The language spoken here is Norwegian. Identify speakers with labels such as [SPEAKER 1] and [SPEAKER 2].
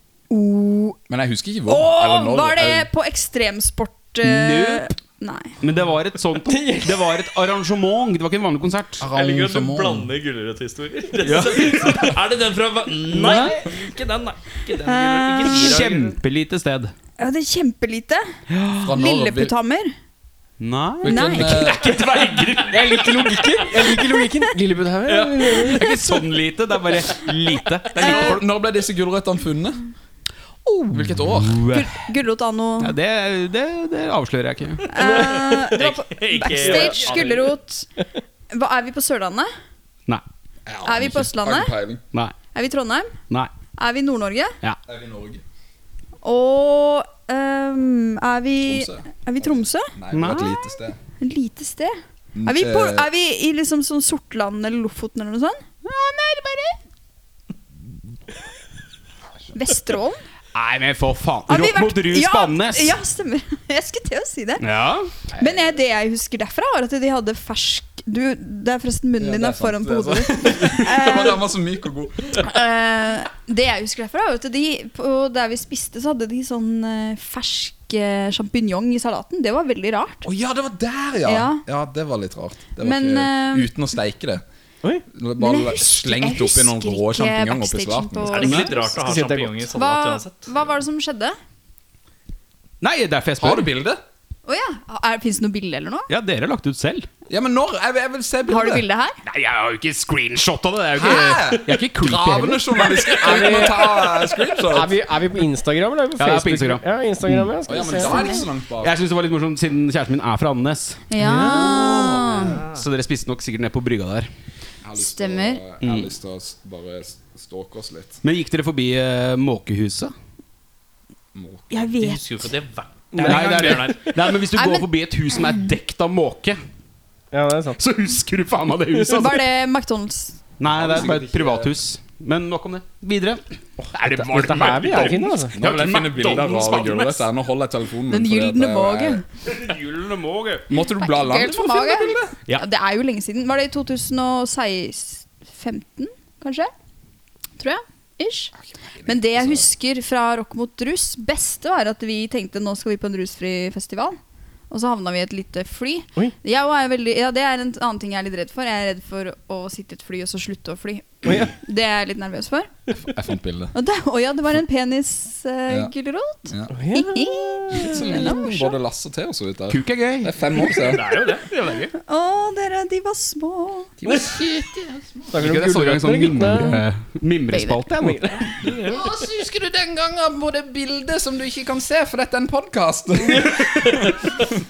[SPEAKER 1] Oh,
[SPEAKER 2] Men jeg husker ikke hvor. eller
[SPEAKER 1] Åh,
[SPEAKER 2] når.
[SPEAKER 1] var det
[SPEAKER 2] Jeg-
[SPEAKER 1] på ekstremsport eh, Nei.
[SPEAKER 3] Men det var et sånt Det var et arrangement. Det var ikke en vanlig konsert.
[SPEAKER 4] Jeg liker at du
[SPEAKER 2] Arrangement.
[SPEAKER 4] blander gulrøtthistorier. Det ser- Er det den fra Va- Nei, ikke den, nei. Ikke den gulrøtten. Ikke de rare gulrøttene.
[SPEAKER 3] Kjempelite sted.
[SPEAKER 1] Ja, det er kjempelite.
[SPEAKER 2] Fra når og hvil-
[SPEAKER 1] Lilleputthammer.
[SPEAKER 3] Nei.
[SPEAKER 2] Hvilken,
[SPEAKER 1] Nei.
[SPEAKER 2] eh,
[SPEAKER 5] Jeg liker logikken. Jeg liker logikken Lillebudhaugen.
[SPEAKER 3] Det er ikke sånn lite, det er bare lite. Det er lite folk.
[SPEAKER 2] når- Når ble disse gulrøttene funnet?
[SPEAKER 4] Oh.
[SPEAKER 2] Hvilket år?
[SPEAKER 1] Gul Gulrot anno
[SPEAKER 3] Ja, det, det, det avslører jeg ikke.
[SPEAKER 1] eh, Det var på
[SPEAKER 4] Ikke-
[SPEAKER 1] backstage,
[SPEAKER 4] ikke-
[SPEAKER 1] gulrot. Hva, er vi på Sørlandet?
[SPEAKER 3] Nei.
[SPEAKER 1] Er vi på Østlandet?
[SPEAKER 3] Nei.
[SPEAKER 1] Er vi i Trondheim?
[SPEAKER 3] Nei.
[SPEAKER 1] Er vi i Nord-Norge?
[SPEAKER 2] Er vi i Norge?
[SPEAKER 1] Og ehm, er vi
[SPEAKER 2] Tromsø.
[SPEAKER 1] Er vi i Tromsø?
[SPEAKER 2] Nei, vi er et
[SPEAKER 3] Nei.
[SPEAKER 2] lite sted.
[SPEAKER 1] Et lite sted. Er vi, på,
[SPEAKER 2] Eh,
[SPEAKER 1] er vi i liksom sånn Sortland eller Lofoten eller noe sånt? Ja, nærmere. Vesterålen?
[SPEAKER 3] Nei, men for faen.
[SPEAKER 1] Har vi
[SPEAKER 3] Rock mot
[SPEAKER 1] vært-
[SPEAKER 3] rus
[SPEAKER 1] ja,
[SPEAKER 3] Spannes.
[SPEAKER 1] Ja, stemmer. Jeg skulle til å si det.
[SPEAKER 3] Ja.
[SPEAKER 1] Men jeg, det jeg husker derfra, var at de hadde fersk du, Det er forresten munnen
[SPEAKER 2] Ja,
[SPEAKER 1] din
[SPEAKER 2] det
[SPEAKER 1] er
[SPEAKER 2] er sant,
[SPEAKER 1] foran
[SPEAKER 2] det
[SPEAKER 1] på
[SPEAKER 2] er
[SPEAKER 1] hodet ditt.
[SPEAKER 2] Den var-
[SPEAKER 1] Eh,
[SPEAKER 2] den var så myk og god.
[SPEAKER 1] eh, det jeg husker derfra, var at de på der vi spiste, så hadde de sånn eh, fersk eh, sjampinjong i salaten. Det var veldig rart.
[SPEAKER 2] Å ja, det var der, ja! Ja,
[SPEAKER 1] Ja.
[SPEAKER 2] Det var litt rart. Det var
[SPEAKER 1] Men,
[SPEAKER 2] ikke,
[SPEAKER 1] eh,
[SPEAKER 2] uten å steike det.
[SPEAKER 5] Oi.
[SPEAKER 1] Men
[SPEAKER 2] Bare
[SPEAKER 1] jeg husker-
[SPEAKER 2] slengt
[SPEAKER 1] jeg
[SPEAKER 2] oppi noen
[SPEAKER 1] husker
[SPEAKER 2] rå
[SPEAKER 1] ikke
[SPEAKER 2] sjampinjonger oppi
[SPEAKER 1] backstagen på-
[SPEAKER 2] salaten.
[SPEAKER 4] Er det ikke litt rart å ha
[SPEAKER 5] Skal si at det er
[SPEAKER 4] sjampinjong i salat
[SPEAKER 1] Hva,
[SPEAKER 4] Sånn uansett?
[SPEAKER 1] hva var det som skjedde?
[SPEAKER 3] Nei, derfor jeg
[SPEAKER 2] liksom.
[SPEAKER 3] spør.
[SPEAKER 2] Har du bilde?
[SPEAKER 1] Å ja. Fins det noe bilde eller noe?
[SPEAKER 3] Ja, dere har lagt ut selv.
[SPEAKER 2] Ja, men når? Jeg vil, jeg vil se bildet.
[SPEAKER 1] Har du bilde her?
[SPEAKER 3] Nei, jeg har jo ikke screenshot av det. det er jo
[SPEAKER 2] Hæ?
[SPEAKER 3] ikke, jeg er ikke creepy
[SPEAKER 2] Gravende
[SPEAKER 3] heller.
[SPEAKER 2] journalister uten å ta eh,
[SPEAKER 5] Er
[SPEAKER 2] screenshot.
[SPEAKER 5] vi, er vi på Instagram eller er vi på
[SPEAKER 3] Ja, jeg er på
[SPEAKER 5] Facebook?
[SPEAKER 3] Instagram.
[SPEAKER 5] Ja, Instagram ja.
[SPEAKER 2] Å
[SPEAKER 5] Skal
[SPEAKER 2] ja, men
[SPEAKER 5] vi
[SPEAKER 2] da
[SPEAKER 5] se.
[SPEAKER 2] er det ikke så langt bak.
[SPEAKER 3] Jeg syns det var litt morsomt siden kjæresten min er fra Andenes.
[SPEAKER 1] Ja.
[SPEAKER 3] Så dere spiste nok sikkert ned på brygga der.
[SPEAKER 1] Stemmer.
[SPEAKER 2] Jeg
[SPEAKER 3] Mm.
[SPEAKER 2] har lyst til å s- bare s- stalke oss litt.
[SPEAKER 3] Men gikk dere forbi eh, Måkehuset?
[SPEAKER 1] Jeg
[SPEAKER 4] De
[SPEAKER 1] vet
[SPEAKER 4] husker jo ikke at de har vært
[SPEAKER 3] Nei, det er det. Nei, men hvis du
[SPEAKER 1] Nei,
[SPEAKER 3] går
[SPEAKER 1] men-
[SPEAKER 3] forbi et hus som er dekt av måke,
[SPEAKER 5] Ja, det er sant.
[SPEAKER 3] så husker du faen meg det huset. Altså.
[SPEAKER 1] Var det McDonald's?
[SPEAKER 3] Nei, det er bare
[SPEAKER 2] sikkert
[SPEAKER 3] et
[SPEAKER 2] ikke-
[SPEAKER 3] privathus. Men nok om det. Videre. Er det
[SPEAKER 5] Dette her vil jeg finne, altså.
[SPEAKER 2] Nå vil jeg finne bilder av rare gulrøtter. Nå holder jeg telefonen.
[SPEAKER 1] Den
[SPEAKER 2] min, fordi at
[SPEAKER 1] gylne
[SPEAKER 2] jeg-
[SPEAKER 1] mage.
[SPEAKER 2] Måtte du bla langt for å finne bildet?
[SPEAKER 3] Ja.
[SPEAKER 1] Ja. Det er jo lenge siden. Var det i 2015, kanskje? Tror jeg. Ish. Men det jeg husker fra Rock mot rus beste, var at vi tenkte nå skal vi på en rusfri festival. Og så havna vi i et lite fly.
[SPEAKER 5] Oi.
[SPEAKER 1] Jeg er jo veldig, ja, det er en annen ting jeg er litt redd for. Jeg er redd for å sitte i et fly og så slutte å fly. Det er jeg litt nervøs for.
[SPEAKER 2] Jeg fant bildet.
[SPEAKER 1] Og det, å ja, det var en
[SPEAKER 2] Ja.
[SPEAKER 1] penisgulrot.
[SPEAKER 2] Ja. Så
[SPEAKER 1] Den er
[SPEAKER 2] liten
[SPEAKER 1] morsom.
[SPEAKER 2] både Lasse og Theo så ut der.
[SPEAKER 3] Kuk er gøy.
[SPEAKER 2] Det er fem år siden.
[SPEAKER 4] Det er jo det. det, er jo det.
[SPEAKER 1] Å, dere, de var små.
[SPEAKER 5] Snakker
[SPEAKER 3] Ikke
[SPEAKER 5] du om
[SPEAKER 3] det jeg så i
[SPEAKER 5] gulrøtter,
[SPEAKER 3] gang sånn
[SPEAKER 5] guttene?
[SPEAKER 3] mimre, mimrespalte, jeg nå.
[SPEAKER 2] Husker du den gangen på det bildet som du ikke kan se, for dette er en podkast?